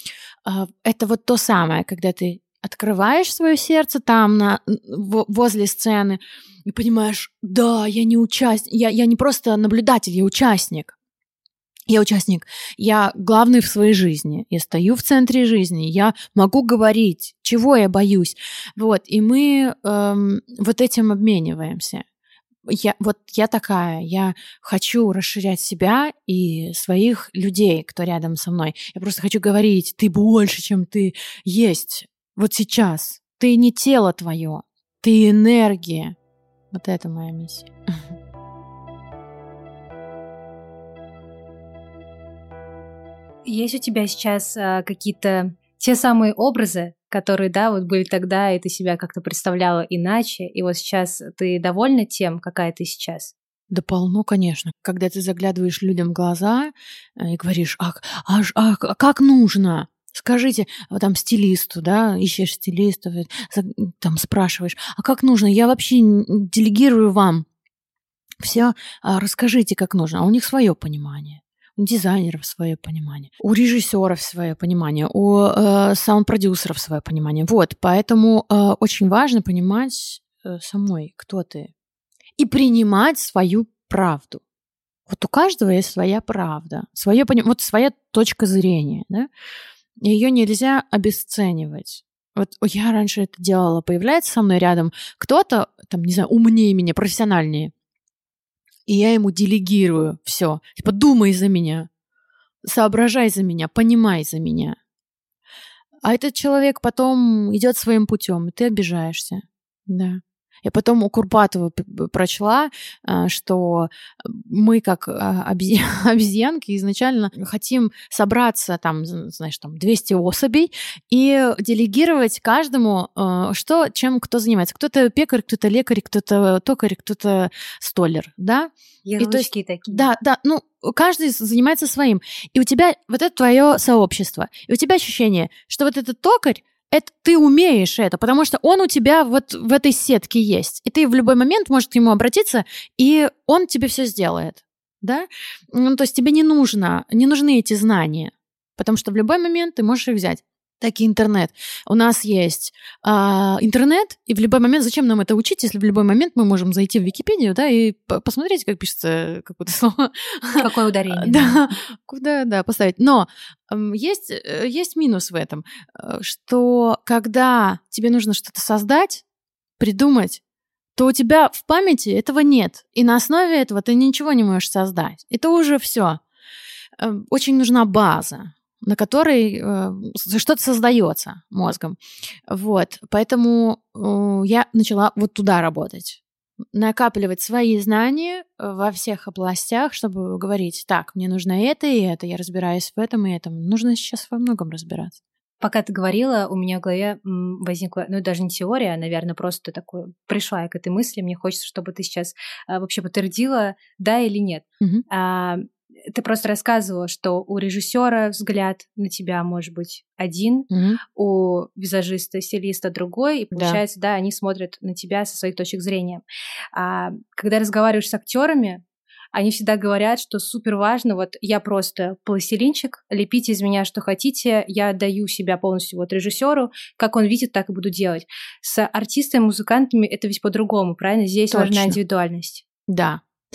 А, это вот то самое, когда ты открываешь свое сердце там на, возле сцены и понимаешь, да, я не участник, я, я не просто наблюдатель, я участник. Я участник, я главный в своей жизни, я стою в центре жизни, я могу говорить, чего я боюсь. Вот, и мы эм, вот этим обмениваемся я, вот я такая, я хочу расширять себя и своих людей, кто рядом со мной. Я просто хочу говорить, ты больше, чем ты есть вот сейчас. Ты не тело твое, ты энергия. Вот это моя миссия. Есть у тебя сейчас а, какие-то те самые образы, которые, да, вот были тогда, и ты себя как-то представляла иначе, и вот сейчас ты довольна тем, какая ты сейчас? Да полно, конечно. Когда ты заглядываешь людям в глаза э, и говоришь, а, а, а, а как нужно? Скажите, вот там стилисту, да, ищешь стилистов, там спрашиваешь, а как нужно? Я вообще делегирую вам все, а расскажите, как нужно. А у них свое понимание дизайнеров свое понимание, у режиссеров свое понимание, у э, саунд-продюсеров свое понимание. Вот, поэтому э, очень важно понимать э, самой, кто ты, и принимать свою правду. Вот у каждого есть своя правда, свое, вот своя точка зрения, да? Ее нельзя обесценивать. Вот я раньше это делала, появляется со мной рядом кто-то, там, не знаю, умнее меня, профессиональнее, и я ему делегирую все. Типа, думай за меня, соображай за меня, понимай за меня. а этот человек потом идет своим путем, и ты обижаешься. Да. Я потом у Курпатова прочла, а, что мы, как а, обезьянки, изначально хотим собраться, там, знаешь, там 200 особей и делегировать каждому, а, что, чем кто занимается. Кто-то пекарь, кто-то лекарь, кто-то токарь, кто-то столер, да? Ярлычки и то есть, такие. Да, да, ну, каждый занимается своим. И у тебя вот это твое сообщество. И у тебя ощущение, что вот этот токарь, это ты умеешь это, потому что он у тебя вот в этой сетке есть. И ты в любой момент можешь к нему обратиться, и он тебе все сделает. Да? Ну, то есть тебе не нужно, не нужны эти знания, потому что в любой момент ты можешь их взять так и интернет. У нас есть а, интернет, и в любой момент, зачем нам это учить, если в любой момент мы можем зайти в Википедию, да, и посмотреть, как пишется какое-то слово. Какое ударение. Да, куда, да, поставить. Но есть, э, есть минус в этом, э, что когда тебе нужно что-то создать, придумать, то у тебя в памяти этого нет. И на основе этого ты ничего не можешь создать. Это уже все. Эм, очень нужна база на которой э, что-то создается мозгом. Вот. Поэтому э, я начала вот туда работать. Накапливать свои знания э, во всех областях, чтобы говорить, так, мне нужно это и это, я разбираюсь в этом и этом. Нужно сейчас во многом разбираться. Пока ты говорила, у меня в голове возникла, ну, даже не теория, а, наверное, просто такое, пришла я к этой мысли, мне хочется, чтобы ты сейчас а, вообще подтвердила, да или нет. Угу. А, ты просто рассказывала, что у режиссера взгляд на тебя может быть один, mm-hmm. у визажиста, стилиста другой, и получается, да. да, они смотрят на тебя со своих точек зрения. А когда разговариваешь с актерами, они всегда говорят, что супер важно, вот я просто пластилинчик, лепите из меня что хотите, я отдаю себя полностью вот режиссеру, как он видит, так и буду делать. С артистами, музыкантами это ведь по-другому, правильно? Здесь Точно. важна индивидуальность. Да,